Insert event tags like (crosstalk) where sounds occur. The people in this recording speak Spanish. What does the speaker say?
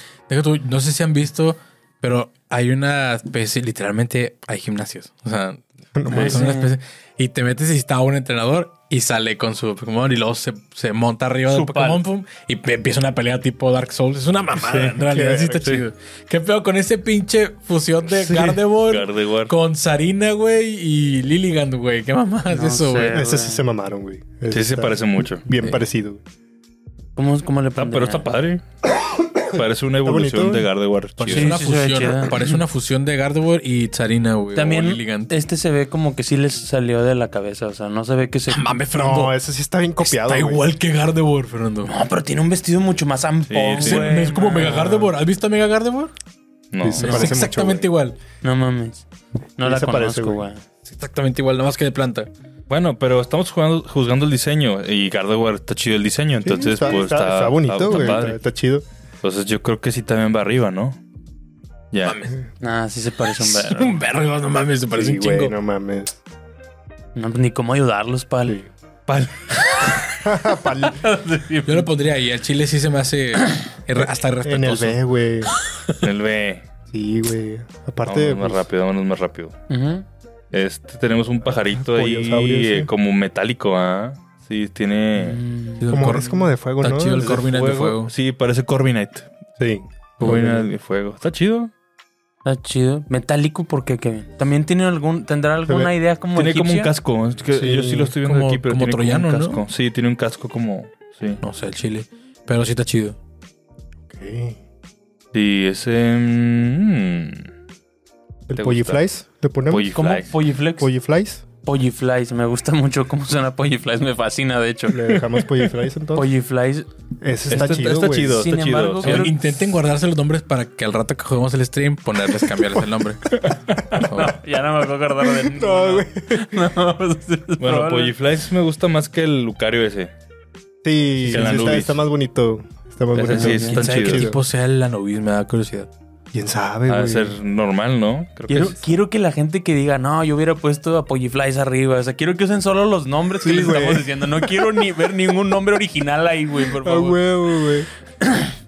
Deja tú, no sé si han visto, pero hay una especie, literalmente hay gimnasios. O sea, mames. son una Sí. especie- y te metes y está un entrenador y sale con su Pokémon y luego se, se monta arriba Su del Pokémon pal. pum, y pe- empieza una pelea tipo Dark Souls. Es una mamada, en realidad qué sí está verga, sí. chido. Qué peor con ese pinche fusión de Sí. Gardevoir, Gardevoir. con Sarina, güey, y Lilligant, güey. Qué mamada es No eso, sé. güey. Ese sí güey. se mamaron, güey. Ese Sí, se está parece mucho. Bien Sí. parecido. güey. ¿Cómo, cómo le Está- pondría? pero (coughs) está padre. Parece una evolución bonito. de Gardevoir. Parece chido. una sí se ve fusión. chida. Parece una fusión de Gardevoir y Sarina, güey. También o Lilligant. este se ve como que sí les salió de la cabeza. O sea, no se ve que se... Mame, Fernando. No, ese sí está bien copiado, está güey. igual que Gardevoir, Fernando. No, pero tiene un vestido mucho más ampón, Sí, sí. güey. es como No, Mega Gardevoir. ¿Has visto a Mega Gardevoir? No. Sí, Es se parece mucho, exactamente igual. No mames. No Sí la se parece, conozco, güey. güey. Es exactamente igual, nada más que de planta. Bueno, pero estamos jugando, juzgando el diseño y Gardevoir está chido el diseño, Sí, entonces está, pues está- está, está bonito, está güey. Está, padre. está chido. Entonces yo creo que sí también va arriba, ¿no? Ya. Nah, sí se parece un Es (laughs) verbo. un vergo, no mames, se parece Sí, un güey, chingo. no mames. No, ni cómo ayudarlos, pal. Sí. (laughs) Pal. Pal- Yo lo pondría ahí. Al chile sí se me hace (coughs) er- hasta en el respetuoso. B, güey. El B. Sí, güey. Aparte, Vámonos pues, más rápido, vámonos más rápido. Ujú. Este, tenemos un pajarito ahí Poliosaurio, sí. eh, como metálico, ¿ah? Sí, tiene... Mm. El como, cor- es como de fuego, Está ¿no? chido el Desde- Corviknight de fuego. Sí, parece Corviknight. Sí. Corviknight de fuego. Está chido. Está chido. Metálico, ¿por qué, Kevin? ¿También tiene algún, tendrá alguna ve- idea como tiene como un egipcia? casco. es que Sí. Yo sí lo estoy viendo Como- aquí, pero como tiene troyano, como ¿no? un casco. Sí, tiene un casco como... Sí. No sé, el chile. Pero sí está chido. Ok. Sí, ese... mm, ¿El ¿Te Polliflies? ¿Le ponemos? Polliflies. ¿Cómo? Polliflex. ¿Polliflies? Polliflies, me gusta mucho cómo suena Polliflies, me fascina de (laughs) hecho. Le dejamos Polliflies entonces. Polliflies, Ese está Este- chido, está güey. chido, Sin está chido. embargo, Sí. creo- Intenten guardarse los nombres para que al rato que juguemos el stream ponerles, cambiarles el (laughs) nombre. Por favor. no, ya no me puedo acordar (laughs) de No, güey. (laughs) No, pues, es Bueno, probable. Polliflies me gusta más que el Lucario ese. Sí, Que sí, está, la Anubis. está más bonito. Está más Ese bonito. sí es- ¿Quién Están sabe qué chidos. tipo sea el Anubis? Me da curiosidad. ¿Quién sabe, Ha de güey? ser normal, ¿no? Creo que Quiero, es- quiero que la gente que diga, no, yo hubiera puesto a Polliflies arriba. O sea, quiero que usen solo los nombres que Sí, les güey. estamos diciendo. No quiero ni ver ningún nombre original ahí, güey, por A favor. huevo, güey.